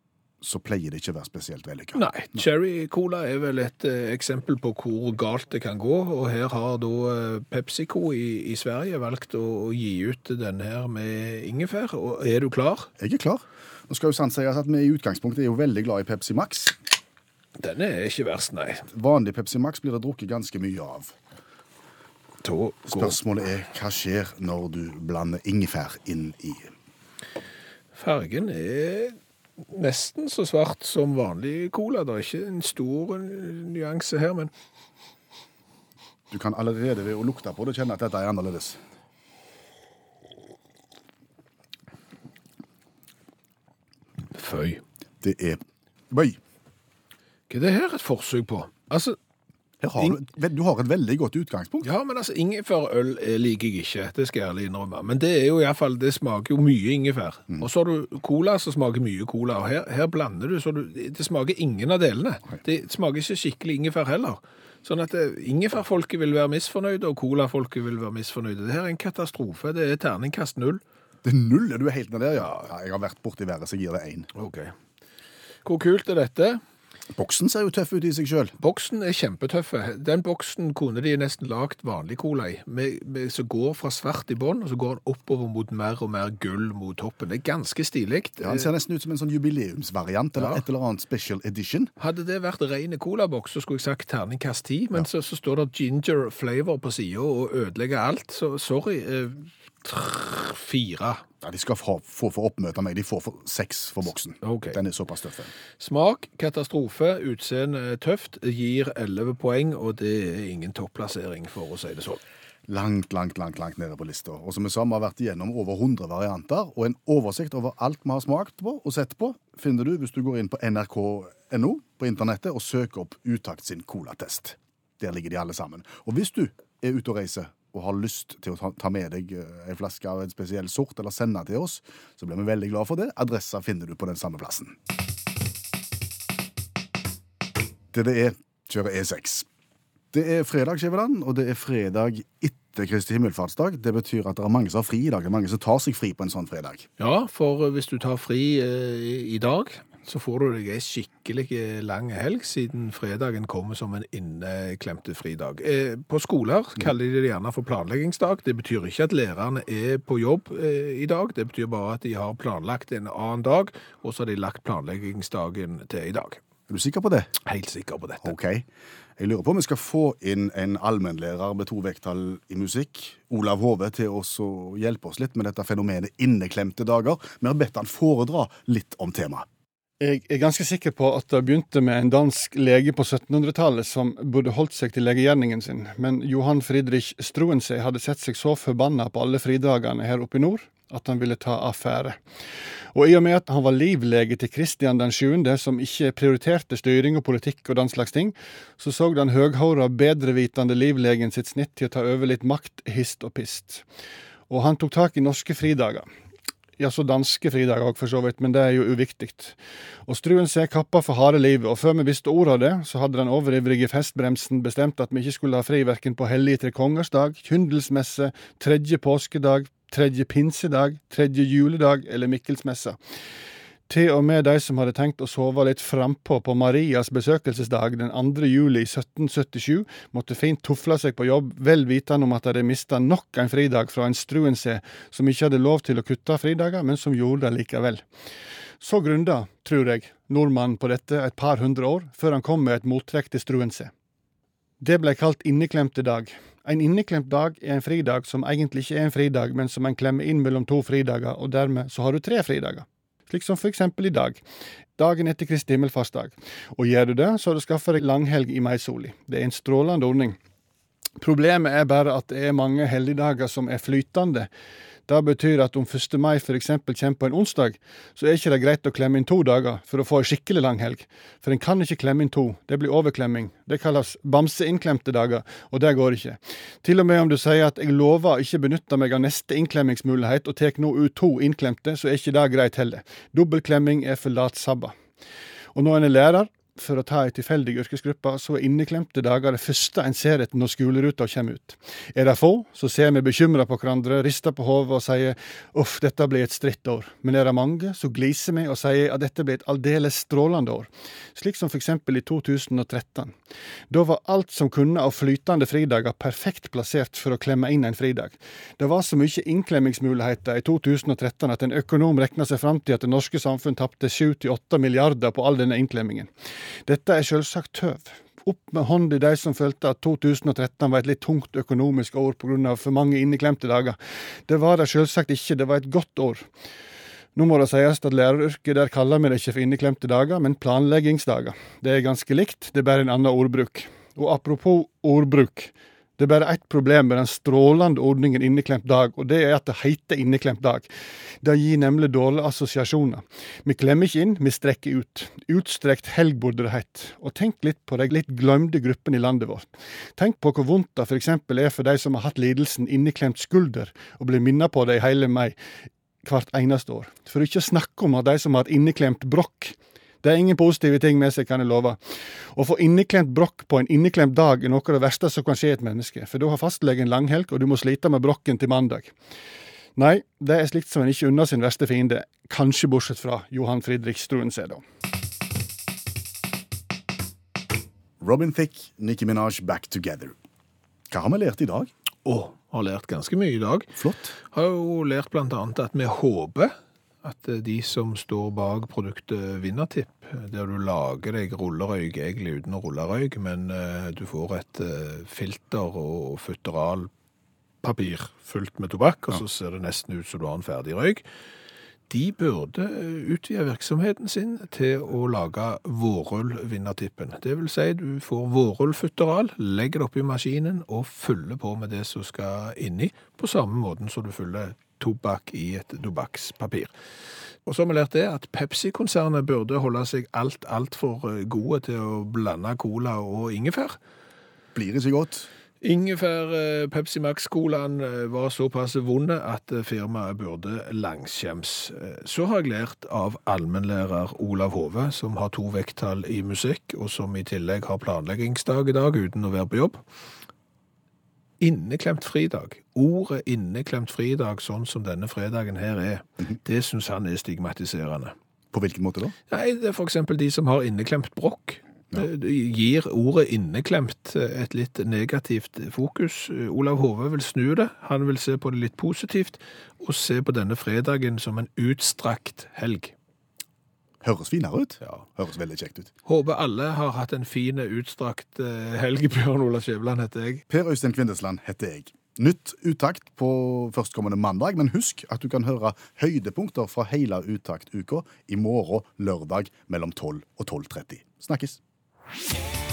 så pleier det ikke å være spesielt vellykka. Nei, cherry cola er vel et eh, eksempel på hvor galt det kan gå, og her har da eh, PepsiCo i, i Sverige valgt å, å gi ut denne her med ingefær. Og er du klar? Jeg er klar. Nå skal jo sant sies at Vi i utgangspunktet er jo veldig glad i Pepsi Max. Den er ikke verst, nei. Vanlig Pepsi Max blir det drukket ganske mye av. Da går Spørsmålet er hva skjer når du blander ingefær inn i fargen er nesten så svart som vanlig cola. Det er ikke en stor nyanse her, men Du kan allerede ved å lukte på det kjenne at dette er annerledes. føy. Det er Bøy. Hva er det her et forsøk på? Altså, har du, du har et veldig godt utgangspunkt. Ja, men altså, ingefærøl eh, liker jeg ikke. Det skal jeg ærlig innrømme. Men det er jo i fall, det smaker jo mye ingefær. Og så har du cola som smaker mye cola. Og her, her blander du, så du, det smaker ingen av delene. Det smaker ikke skikkelig ingefær heller. Sånn at eh, ingefærfolket vil være misfornøyde, og colafolket vil være misfornøyde. Det her er en katastrofe. Det er terningkast null. Det er null, er du helt nede der, ja. ja jeg har vært borti været, så gir det én. Ok. Hvor kult er dette? Boksen ser jo tøff ut i seg sjøl. Boksen er kjempetøffe. Den boksen kunne de nesten lagt vanlig cola i, med, med, som går fra svart i bånn, og så går den oppover mot mer og mer gull mot toppen. Det er ganske stilig. Ja, den ser nesten ut som en sånn jubileumsvariant eller Ja. et eller annet special edition. Hadde det vært rene colaboks, så skulle jeg sagt terningkast 10, men så, så står det ginger flavor på sida og ødelegger alt, så sorry. Eh, fire. Ja, De skal få, få for oppmøte av meg. De får for seks for boksen. Okay. Den er såpass tøff. Smak, katastrofe, utseende tøft, gir 11 poeng, og det er ingen topplassering, for å si det sånn. Langt, langt, langt langt nede på lista. Og som vi sa, vi har vært igjennom over 100 varianter, og en oversikt over alt vi har smakt på og sett på, finner du hvis du går inn på nrk.no på internettet og søker opp Utakt sin colatest. Der ligger de alle sammen. Og hvis du er ute og reiser og har lyst til å ta, med deg eh, en flaske av en spesiell sort eller sende til oss, så blir vi veldig glad for det. Adressa finner du på den samme plassen. Det det er, kjører E6. Det er fredag, Skiveland, og det er fredag etter Kristi himmelfartsdag. Det betyr at det er mange som har fri i dag. Det er mange som tar seg fri på en sånn fredag. Ja, for hvis du tar fri eh, i dag, så får du deg ei skikkelig lang helg, siden fredagen kommer som en inneklemte fridag. Eh, På skoler kaller de det gjerne for planleggingsdag. Det betyr ikke at lærerne er på jobb eh, i dag, det betyr bare at de har planlagt en annen dag, og så har de lagt planleggingsdagen til i dag. Er du sikker på det? Helt sikker på dette. Ok. Jeg lurer på om vi skal få inn en allmennlærer med to vekttall i musikk, Olav Hove, til å hjelpe oss litt med dette fenomenet inneklemte dager. Vi har bedt han foredra litt om temaet. Jeg er ganske sikker på at det begynte med en dansk lege på 1700-tallet som burde holdt seg til legegjerningen sin, men Johan Friedrich Struensee hadde sett seg så forbanna på alle fridagene her oppe i nord at han ville ta affære. Og i og med at han var livlege til Kristian den 7., som ikke prioriterte styring og politikk og den slags ting, så så den høghåra, bedrevitende livlegen sitt snitt til å ta over litt makt, hist og pist. Og han tok tak i norske fridager. Ja, så danske fridager òg, for så vidt, men det er jo uviktig. Og struen ser kappa for harde livet, og før vi visste ordet av det, så hadde den overivrige festbremsen bestemt at vi ikke skulle ha fri verken på hellige tre kongers dag, kyndelsmesse, tredje påskedag, tredje pinsedag, tredje juledag eller Mikkelsmessa. Til og med de som hadde tenkt å sove litt frampå på Marias besøkelsesdag den 2. juli 1777, måtte fint tufle seg på jobb, vel vitende om at de mista nok en fridag fra en struense som ikke hadde lov til å kutte fridager, men som gjorde det likevel. Så grunda, tror jeg, nordmannen på dette et par hundre år, før han kom med et mottrekk til struense. Det ble kalt inneklemte dag. En inneklemt dag er en fridag som egentlig ikke er en fridag, men som en klemmer inn mellom to fridager, og dermed så har du tre fridager. Slik som eksempel i dag, dagen etter Kristi himmelfartsdag. Og gjør du det, så har du skaffa deg langhelg i Meisoli. Det er en strålende ordning. Problemet er bare at det er mange helligdager som er flytende. Det betyr at om 1. mai f.eks. kommer på en onsdag, så er ikke det greit å klemme inn to dager for å få ei skikkelig lang helg. For en kan ikke klemme inn to, det blir overklemming. Det kalles bamseinnklemte dager, og det går ikke. Til og med om du sier at jeg lover å ikke benytte meg av neste innklemmingsmulighet, og tar nå ut to innklemte, så er ikke det greit heller. Dobbeltklemming er for latsabba. Og når en er lærer, for å ta ei tilfeldig yrkesgruppe, så er inneklemte dager det første en ser etter når skoleruta kommer ut. Er det få, så ser vi bekymra på hverandre, rister på hodet og sier uff, dette blir et strittår. Men er det mange, så gliser vi og sier at dette blir et aldeles strålende år. Slik som eksempel i 2013. Da var alt som kunne av flytende fridager perfekt plassert for å klemme inn en fridag. Det var så mye innklemmingsmuligheter i 2013 at en økonom regna seg fram til at det norske samfunn tapte 7-8 milliarder på all denne innklemmingen. Dette er selvsagt tøv. Opp med hånda de som følte at 2013 var et litt tungt økonomisk år pga. for mange inneklemte dager. Det var det selvsagt ikke, det var et godt år. Nå må det sies at læreryrket der kaller vi det ikke for inneklemte dager, men planleggingsdager. Det er ganske likt, det er bare en annen ordbruk. Og apropos ordbruk. Det er bare ett problem med den strålende ordningen inneklemt dag, og det er at det heter inneklemt dag. Det gir nemlig dårlige assosiasjoner. Vi klemmer ikke inn, vi strekker ut. Utstrekt helg burde det hett. Og tenk litt på de litt glemte gruppene i landet vårt. Tenk på hvor vondt det f.eks. er for de som har hatt lidelsen inneklemt skulder, og blir minnet på det i hele mai hvert eneste år. For ikke å snakke om de som har inneklemt brokk. Det er ingen positive ting med seg, kan jeg love. Å få inneklemt brokk på en inneklemt dag er noe av det verste som kan skje et menneske, for da har fastlegen langhelg, og du må slite med brokken til mandag. Nei, det er slikt som en ikke unner sin verste fiende, kanskje bortsett fra Johan Fridrik Struensee, da. Robin Thicke, Nicki Minaj, Back Together. Hva har vi lært i dag? Å, har lært ganske mye i dag. Flott. Har jo lært blant annet at vi håper at eh, de som står bak produktet Vinnertipp, der du lager deg rullerøyk egentlig uten å rulle røyk, men eh, du får et eh, filter og futteralpapir fullt med tobakk, og så ser det nesten ut som du har en ferdig røyk. De burde eh, utvide virksomheten sin til å lage vårrullvinnertippen. Det vil si, du får vårrullfutteral, legger det oppi maskinen og fyller på med det som skal inni, på samme måten som du fyller tobakk i et tobakkspapir. Og så har vi lært det at Pepsi-konsernet burde holde seg alt, altfor gode til å blande cola og ingefær. Blir det så godt? Ingefær eh, Pepsi Max-colaen eh, var såpass vonde at eh, firmaet burde langskjems. Eh, Så har jeg lært av allmennlærer Olav Hove, som har to vekttall i musikk, og som i tillegg har planleggingsdag i dag uten å være på jobb. Inneklemt fridag. Ordet inneklemt fridag, sånn som denne fredagen her er, det syns han er stigmatiserende. På hvilken måte da? Nei, det er eksempel de som har inneklemt brokk. Det det gir ordet inneklemt eh, et litt negativt fokus. Eh, Olav Hove vil snu det. Han vil se på det litt positivt, og se på denne fredagen som en utstrakt helg. Høres finere ut. Ja. Høres veldig kjekt ut. Håper alle har hatt en fin, utstrakt eh, helg. Bjørn Olav Skjæveland heter jeg. Per Øystein Kvindesland heter jeg. Nytt uttakt på førstkommende mandag, men husk at du kan høre høydepunkter fra hele uttaktuka i morgen lørdag mellom 12 og 12.30. Snakkes!